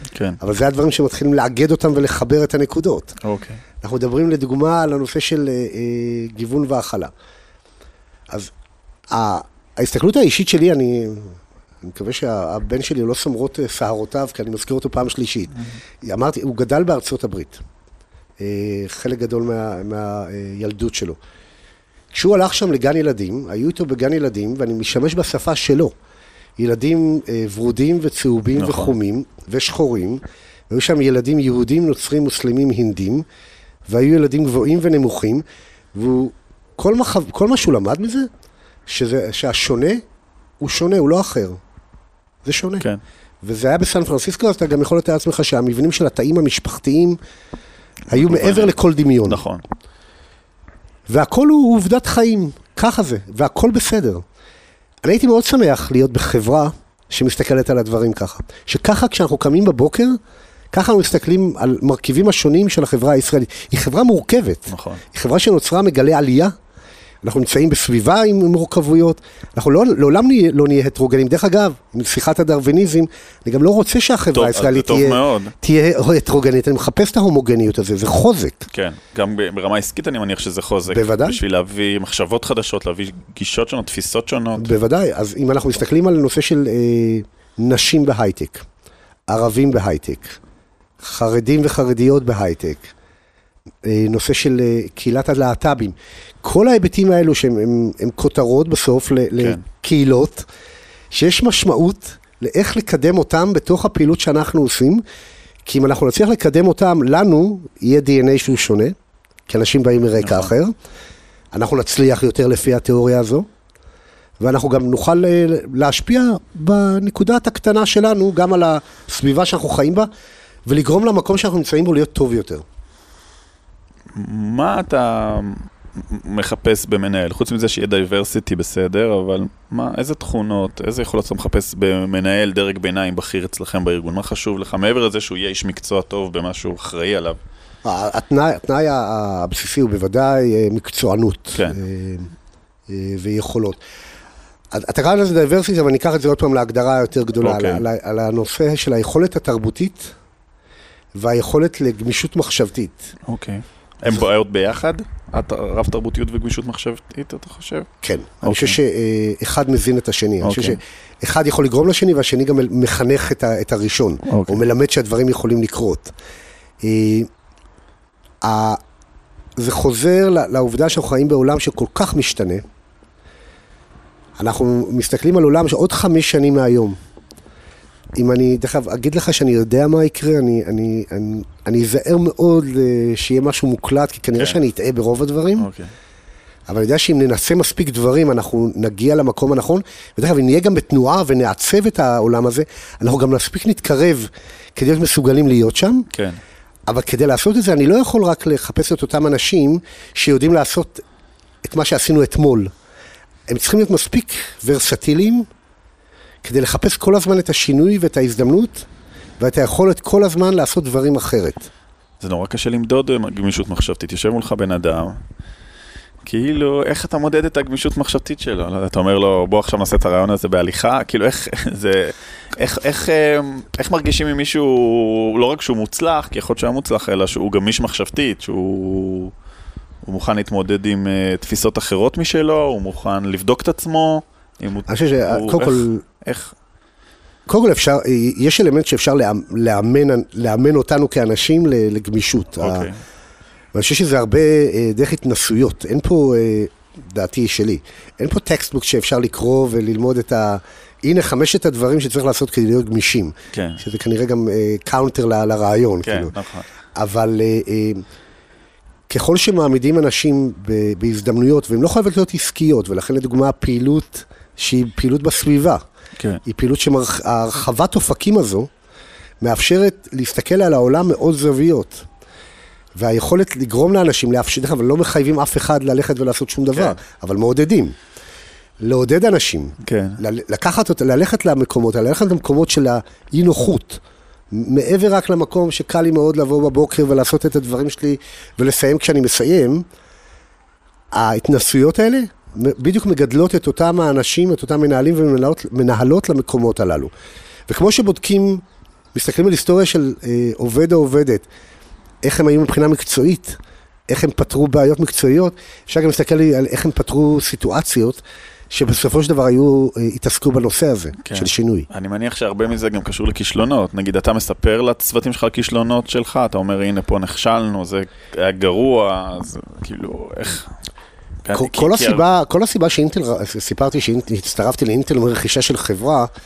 כן. אבל זה הדברים שמתחילים לאגד אותם ולחבר את הנקודות. אוקיי. אנחנו מדברים לדוגמה על הנושא של אה, אה, גיוון והכלה. אז ההסתכלות האישית שלי, אני, אני מקווה שהבן שלי לא סמרות אה, שערותיו, כי אני מזכיר אותו פעם שלישית. אמרתי, הוא גדל בארצות הברית. אה, חלק גדול מה, מהילדות שלו. כשהוא הלך שם לגן ילדים, היו איתו בגן ילדים, ואני משתמש בשפה שלו. ילדים אה, ורודים וצהובים נכון. וחומים ושחורים, והיו שם ילדים יהודים, נוצרים, מוסלמים, הינדים, והיו ילדים גבוהים ונמוכים, והוא, כל מה, כל מה שהוא למד מזה, שזה, שהשונה הוא שונה, הוא לא אחר. זה שונה. כן. וזה היה בסן פרנסיסקו, אז אתה גם יכול לתאר לעצמך שהמבנים של התאים המשפחתיים היו מעבר לכל דמיון. נכון. והכל הוא עובדת חיים, ככה זה, והכל בסדר. אני הייתי מאוד שמח להיות בחברה שמסתכלת על הדברים ככה. שככה כשאנחנו קמים בבוקר, ככה אנחנו מסתכלים על מרכיבים השונים של החברה הישראלית. היא חברה מורכבת. נכון. היא חברה שנוצרה מגלי עלייה. אנחנו נמצאים בסביבה עם מורכבויות, אנחנו לא, לעולם נהיה, לא נהיה הטרוגנים. דרך אגב, עם שיחת הדרוויניזם, אני גם לא רוצה שהחברה הישראלית תהיה, תהיה הטרוגנית, אני מחפש את ההומוגניות הזה, זה חוזק. כן, גם ברמה עסקית אני מניח שזה חוזק. בוודאי. בשביל להביא מחשבות חדשות, להביא גישות שונות, תפיסות שונות. בוודאי, אז אם אנחנו מסתכלים על נושא של אה, נשים בהייטק, ערבים בהייטק, חרדים וחרדיות בהייטק, נושא של אה, קהילת הלהט"בים. כל ההיבטים האלו שהם הם, הם כותרות בסוף כן. לקהילות, שיש משמעות לאיך לקדם אותם בתוך הפעילות שאנחנו עושים, כי אם אנחנו נצליח לקדם אותם, לנו יהיה DNA שהוא שונה, כי אנשים באים מרקע נכון. אחר. אנחנו נצליח יותר לפי התיאוריה הזו, ואנחנו גם נוכל אה, להשפיע בנקודת הקטנה שלנו, גם על הסביבה שאנחנו חיים בה, ולגרום למקום שאנחנו נמצאים בו להיות טוב יותר. מה אתה מחפש במנהל? חוץ מזה שיהיה דייברסיטי בסדר, אבל מה, איזה תכונות, איזה יכולות אתה מחפש במנהל דרג ביניים בכיר אצלכם בארגון? מה חשוב לך? מעבר לזה שהוא יהיה איש מקצוע טוב במה שהוא אחראי עליו. התנאי, התנאי הבסיסי הוא בוודאי אה, מקצוענות כן. אה, אה, ויכולות. אתה קרא לזה דייברסיטי, אבל אני אקח את זה עוד פעם להגדרה היותר גדולה, אוקיי. על, על, הנושא של היכולת התרבותית והיכולת לגמישות מחשבתית. אוקיי. הם בעיות ביחד? רב תרבותיות וגמישות מחשבתית, אתה חושב? כן, אני אוקיי. חושב שאחד מזין את השני, אני חושב. שאחד יכול לגרום לשני והשני גם מחנך את ה- את הראשון, אוקיי. או מלמד שהדברים יכולים לקרות. אה, זה חוזר לעובדה שאנחנו חיים בעולם שכל כך משתנה. אנחנו מסתכלים על עולם שעוד חמש שנים מהיום, אם אני, דרך אגב, אגיד לך שאני יודע מה יקרה, אני, אני, אני, אני אזהר מאוד אה, שיהיה משהו מוקלט, כי כנראה כן. שאני אטעה ברוב הדברים. אוקיי. אבל אני יודע שאם ננסה מספיק דברים, אנחנו נגיע למקום הנכון. ודרך אגב, אם נהיה גם בתנועה ונעצב את העולם הזה, אנחנו גם מספיק נתקרב כדי להיות מסוגלים להיות שם. כן. אבל כדי לעשות את זה, אני לא יכול רק לחפש את אותם אנשים שיודעים לעשות את מה שעשינו אתמול. הם צריכים להיות מספיק ורסטיליים כדי לחפש כל הזמן את השינוי ואת ההזדמנות ואת היכולת כל הזמן לעשות דברים אחרת. זה נורא קשה למדוד אה, גמישות מחשבתית. יושב מולך בן אדם, כאילו, איך אתה מודד את הגמישות מחשבתית שלו? לא יודע, אתה אומר לו, בוא עכשיו נעשה את הרעיון הזה בהליכה, כאילו, איך זה... איך, איך, אה, איך מרגישים עם מישהו, לא רק שהוא מוצלח, כי יכול להיות שהוא היה מוצלח, אלא שהוא גמיש מחשבתית, שהוא הוא מוכן להתמודד עם uh, תפיסות אחרות משלו, הוא מוכן לבדוק את עצמו, אם. אני חושב שקודם כל, איך... קודם כל אפשר, יש אלמנט שאפשר לאמ- לאמן, לאמן אותנו כאנשים לגמישות. אוקיי. ואני חושב שזה הרבה אה, דרך התנסויות. אין פה, אה, דעתי שלי, אין פה טקסטבוק שאפשר לקרוא וללמוד את ה... הנה חמשת הדברים שצריך לעשות כדי להיות גמישים. כן, שזה כנראה גם אה, קאונטר ל- לרעיון. כן, כאילו. נכון. אבל אה, אה, ככל שמעמידים אנשים בהזדמנויות, והן לא חייבות להיות עסקיות, ולכן לדוגמה פעילות שהיא פעילות בסביבה, כן. היא פעילות שהרחבת אופקים הזו מאפשרת להסתכל על העולם מעוד זוויות. והיכולת לגרום לאנשים לאפשר, דרך אגב, לא מחייבים אף אחד ללכת ולעשות שום דבר, כן. אבל מעודדים. לעודד אנשים, כן. לקחת אותה, ללכת למקומות ללכת למקומות של האי נוחות. מעבר רק למקום שקל לי מאוד לבוא בבוקר ולעשות את הדברים שלי ולסיים כשאני מסיים, ההתנסויות האלה בדיוק מגדלות את אותם האנשים, את אותם מנהלים ומנהלות מנהלות למקומות הללו. וכמו שבודקים, מסתכלים על היסטוריה של אה, עובד או עובדת, איך הם היו מבחינה מקצועית, איך הם פתרו בעיות מקצועיות, אפשר גם להסתכל על איך הם פתרו סיטואציות שבסופו של דבר היו, אה, התעסקו בנושא הזה. כן. של שינוי. אני מניח שהרבה מזה גם קשור לכישלונות. נגיד, אתה מספר לצוותים שלך על כישלונות שלך, אתה אומר, הנה, פה נכשלנו, זה היה גרוע, אז כאילו, איך... כל, כי- הסיבה, כל הסיבה שאינטל, סיפרתי שהצטרפתי לאינטל מרכישה של חברה,